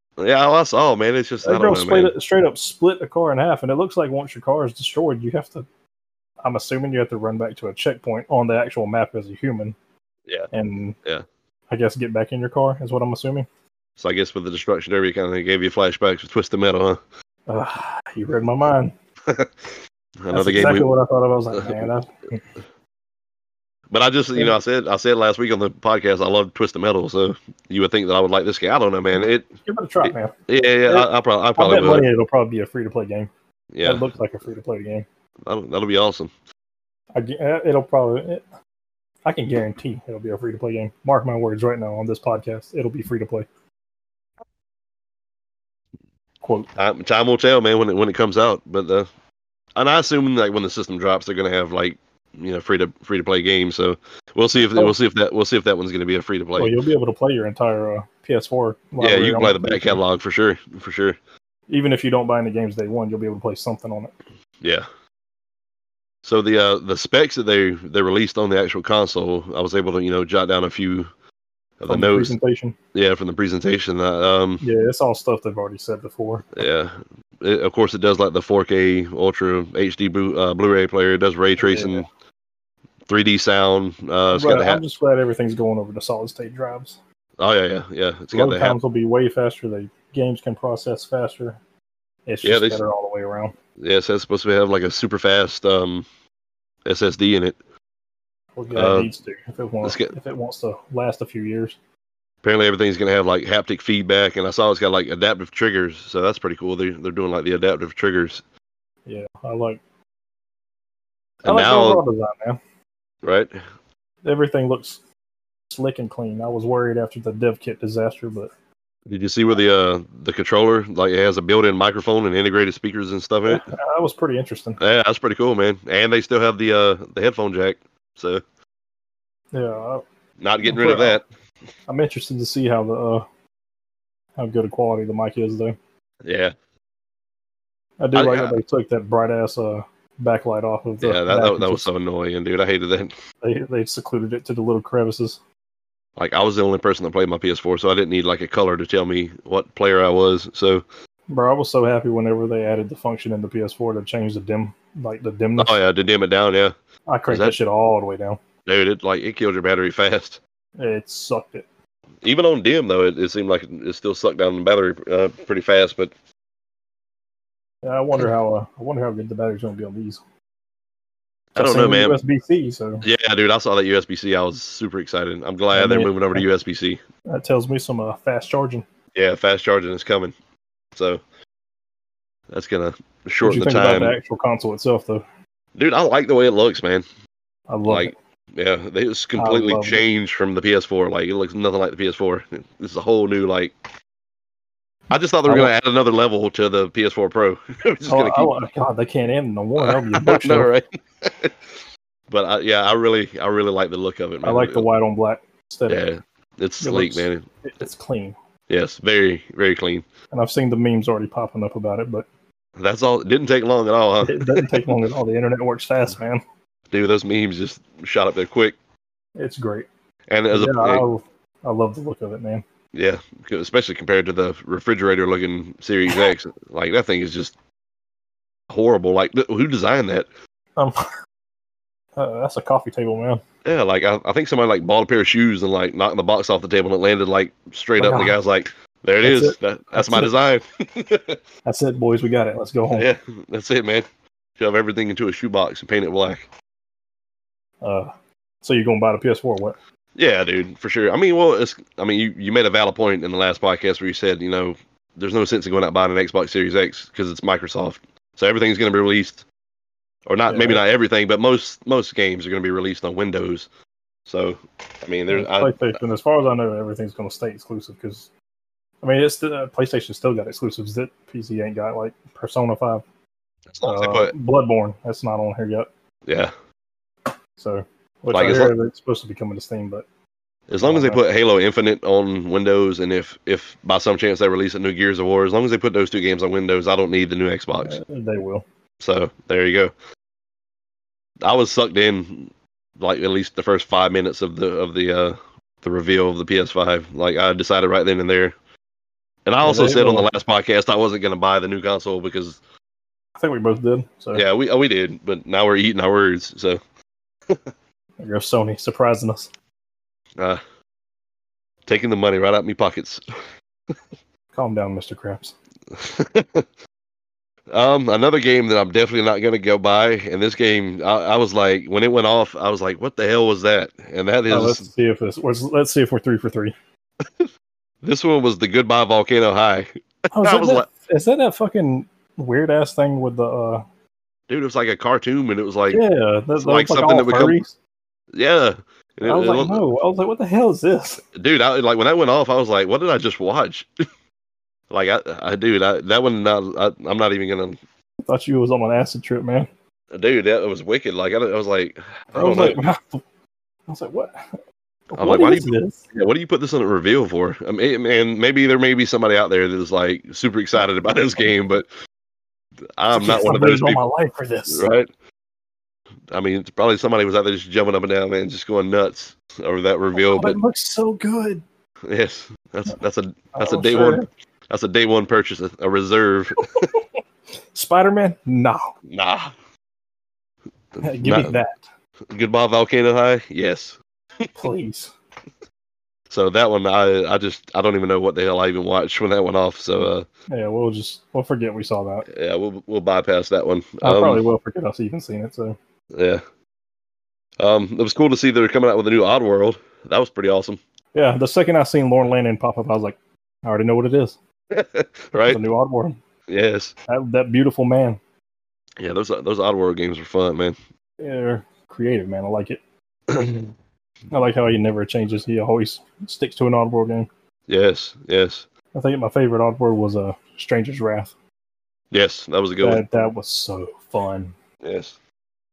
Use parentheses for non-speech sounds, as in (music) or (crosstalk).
Yeah, I saw, man. It's just I That don't girl know, straight man. up, straight up split a car in half, and it looks like once your car is destroyed, you have to. I'm assuming you have to run back to a checkpoint on the actual map as a human. Yeah. And Yeah. I guess get back in your car is what I'm assuming. So I guess with the destruction derby, kind of gave you flashbacks with Twisted Metal, Uh, you read my mind. huh? That's Another game, exactly we, what I thought. Of. I was (laughs) like, man, I, but I just you know I said I said last week on the podcast I love Twisted Metal, so you would think that I would like this game. I don't know, man. It give it a try, man. yeah yeah, I, I probably I I probably bet would. money it'll probably be a free to play game. Yeah, It looks like a free to play game. that'll, that'll be awesome. I, gu- uh, it'll probably. It, I can guarantee it'll be a free to play game. Mark my words right now on this podcast, it'll be free to play. Quote. Time, time will tell, man, when it when it comes out. But uh, and I assume like when the system drops, they're gonna have like you know free to free to play games. So we'll see if Oh. we'll see if that we'll see if that one's gonna be a free to play. Well, you'll be able to play your entire uh, PS4. yeah, library you can on play the the back computer. catalog for sure, for sure. Even if you don't buy any games day one, you'll be able to play something on it. Yeah. So the uh, the specs that they they released on the actual console, I was able to you know jot down a few of the From the notes. presentation. yeah, from the presentation. Uh, um, Yeah, it's all stuff they've already said before. Yeah. It, of course, it does like the 4K Ultra HD Blu- uh, Blu-ray player. It does ray tracing, 3D sound. Uh, it's got Right, the hat. I'm just glad everything's going over to solid state drives. Oh yeah, yeah, yeah. It's got Load the hat. times will be way faster. The games can process faster. It's Yeah, just they- better all the way around. Yeah, it says it's supposed to have like a super fast um, SSD in it. Well, yeah, Uh, it needs to if it wants let's get- if it wants to last a few years. Apparently, everything's gonna have like haptic feedback, and I saw it's got like adaptive triggers. So that's pretty cool. They they're doing like the adaptive triggers. Yeah, I like. I And like the now, overall design, man. right? Everything looks slick and clean. I was worried after the dev kit disaster, but Did you see where the uh the controller like it has a built-in microphone and integrated speakers and stuff in (laughs) it? that was pretty interesting. Yeah, that's pretty cool, man. And they still have the uh the headphone jack. So Yeah, I, Not getting rid of that. I'm interested to see how the uh, how good a quality the mic is, though. Yeah, I do I- like I- that they took that bright ass uh, backlight off of the. yeah, that, that, back that and was just- so annoying, dude. I hated that. They, they secluded it to the little crevices. Like, I was the only person that played my PS4, so I didn't need like a color to tell me what player I was. So, Bro, I was so happy whenever they added the function in the PS4 to change the dim, like the dimness. oh yeah, to dim it down, yeah, I cranked that- that shit all the way down. dude, it like it killed your battery (laughs) fast. It sucked it. Even on dim though, it, it seemed like it, it still sucked down the battery uh, pretty fast. But Yeah, I wonder how. Uh, I wonder how good the battery's gonna be on these. I don't know, man. USB C, so yeah, dude, I saw that USB C. I was super excited. I'm glad Yeah, they're man. moving over to USB C. that tells me some uh, fast charging. Yeah, fast charging is coming, so that's gonna What shorten you the think time. about the actual console itself, though? Dude, I like the way it looks, man. I love like it. yeah they just completely love it. changed from the ps4 like it looks nothing like the ps4 this is a whole new like i just thought they were I going to add another level to the ps4 pro (laughs) We're just Oh, gonna I- I- God, they can't end no one. That'll be a (laughs) I bookshelf. know, right (laughs) but I, yeah i really i really like the look of it man. I like the white on black aesthetic. yeah it's It looks- sleek man It- It's clean, yes very very clean and I've seen the memes already popping up about it, but that's all it didn't take long at (laughs) all huh? it doesn't take long at all. The internet works fast, man. dude those memes just shot up there quick It's great. and as Yeah, a, I, I love the look of it, man. Yeah, c- especially compared to the refrigerator looking (laughs) Series X. like that thing is just horrible. Like th- who designed that? Um, uh, that's a coffee table, man. Yeah, like I, I think somebody like bought a pair of shoes and like knocked the box off the table and it landed like straight up. and The Yeah. guy's like, "There it That's is. That, That's that's, my it. Oh. design." (laughs) That's it, boys. We got it. Let's go home. yeah, that's it, man. Shove everything into a shoebox and paint it black. Uh, so you're gonna buy the PS4? or What? Yeah, dude, for sure. I mean, well, it's I mean, you, you made a valid point in the last podcast where you said, you know, there's no sense in going out buying an Xbox Series X because it's Microsoft. So everything's going to be released, or not, Yeah. maybe not everything, but most most games are going to be released on Windows. So, I mean, there's I, PlayStation. As far as I know, everything's gonna stay exclusive because, I mean, it's the uh, PlayStation still got exclusives that PC ain't got, like Persona Five, as long as they uh, put Bloodborne. That's not on here yet. yeah, So, which Like, I it's hear it's supposed to be coming to Steam, but as long as they Uh, put Halo Infinite on Windows, and if if by some chance they release a new Gears of War, as long as they put those two games on Windows, I don't need the new Xbox. uh, they will. So there you go. I was sucked in like at least the first five minutes of the of the uh the reveal of the PS5. Like I decided right then and there. And I Yeah, also they said on the will. last podcast I wasn't gonna buy the new console because I think we both did. So, yeah, we oh, we did, but now we're eating our words. So there goes Sony surprising us. uh taking the money right out of me pockets. (laughs) Calm down, Mr. Krabs. um, another game that I'm definitely not gonna go buy. And this game, I, I was like, when it went off, I was like, what the hell was that? And that is Uh, let's see if this. Let's, let's see if we're three for (laughs) three. This one was the Goodbye Volcano High. Oh, is, I that was that- like- is that that fucking weird ass thing with the uh, dude, it was like a cartoon, and it was like, yeah, yeah, that's like like something something that that become- becomes. And it- I was it like, looked- no. I was like, what the hell is this? dude. I, like when that went off, I was like, what did I just watch? (laughs) like, I, I, dude, I, that one, not, I, I'm not even gonna, I thought you was on an acid trip, man. dude, that was wicked. Like, I, don't- I was like, I I was don't know. like, (laughs) I was like, what? I'm What like, why do is you- this? Yeah, what do you put this on a reveal for? I mean, and maybe there may be somebody out there that is like super excited about this game, but I'm I not can't one of believe those all people, my life for this. right? I mean, it's probably somebody was out there just jumping up and down, man, just going nuts over that reveal. Oh, But it looks so good. (laughs) yes, that's that's a that's a Oh, day sure. one that's a day one purchase, a, a reserve. Spider-Man? No. Nah, Give me Not- that, goodbye Volcano High. Yes, please. so that one I I just I don't even know what the hell I even watched when that went off. So uh, yeah, we'll just we'll forget we saw that. yeah, we'll we'll bypass that one. I Um, probably will forget us even seeing it. So Yeah. Um, it was cool to see they were coming out with a new Oddworld. That was pretty awesome, (laughs) yeah, the second I seen Lauren Landon pop up, I was like, I already know what it is. It's right? a new Oddworld. Yes. That, that beautiful man. Yeah, those those Oddworld games were fun, man. Yeah, creative man. I like it. I like how he never changes. He always sticks to an Oddworld game. (clears throat) yes, yes, I think my favorite Oddworld was uh, Stranger's Wrath. yes. That was a good one. That, that was so fun. Yes.